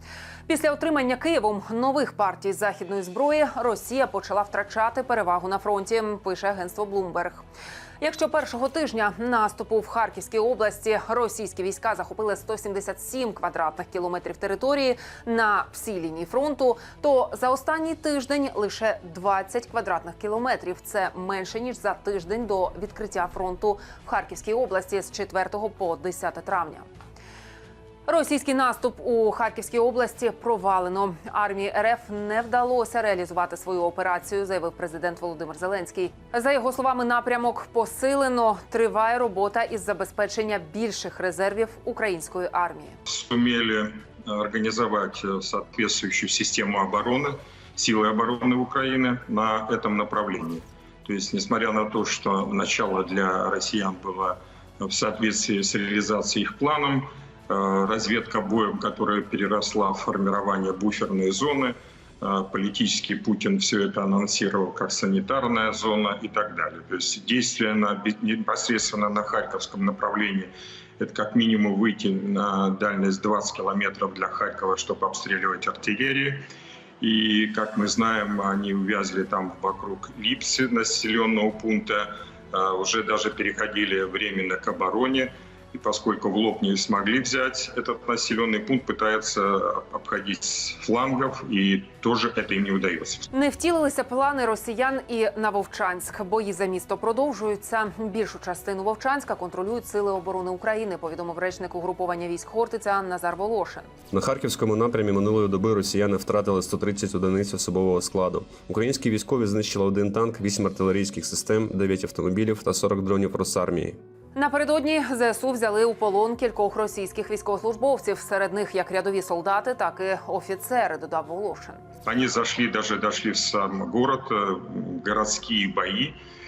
Після отримання Києвом нових партій західної зброї Росія почала втрачати перевагу на фронті. Пише агентство Bloomberg. Якщо першого тижня наступу в Харківській області російські війська захопили 177 квадратних кілометрів території на всій лінії фронту, то за останній тиждень лише 20 квадратних кілометрів. Це менше ніж за тиждень до відкриття фронту в Харківській області з 4 по 10 травня. Російський наступ у Харківській області провалено. Армії РФ не вдалося реалізувати свою операцію, заявив президент Володимир Зеленський. За його словами, напрямок посилено триває робота із забезпечення більших резервів української армії. Сумілі е, організувати е, відповідну систему оборони сили оборони України на цьому направленні. Тобто, несмотря на те, що начало для Росіян було в соответствии з реалізацією їх планом. Разведка боем, которая переросла в формирование буферной зоны, э, политический Путин все это анонсировал как санитарная зона и так далее. То есть действия на, непосредственно на Харьковском направлении это как минимум выйти на дальность 20 километров для Харькова, чтобы обстреливать артиллерию. И, как мы знаем, они увязли там вокруг Липсы, населенного пункта, а, уже даже переходили временно к обороне. И поскольку в лоб не смогли взять этот населенный пункт, пытаются обходить с флангов, и тоже это им не удается. Не втілилися плани росіян і на Вовчанськ. Бої за місто продовжуються. Більшу частину Вовчанська контролюють сили оборони України. Повідомив речник угруповання військ Хортиця Назар Волошин На харківському напрямі минулої доби росіяни втратили 130 одиниць особового складу. Українські військові знищили один танк, вісім артилерійських систем, дев'ять автомобілів та 40 дронів Росармії. Напередодні ЗСУ взяли у полон кількох російських військовослужбовців. Серед них як рядові солдати, так і офіцери. Додав Волошин. Вони зайшли, навіть дійшли в сам город, городські бої,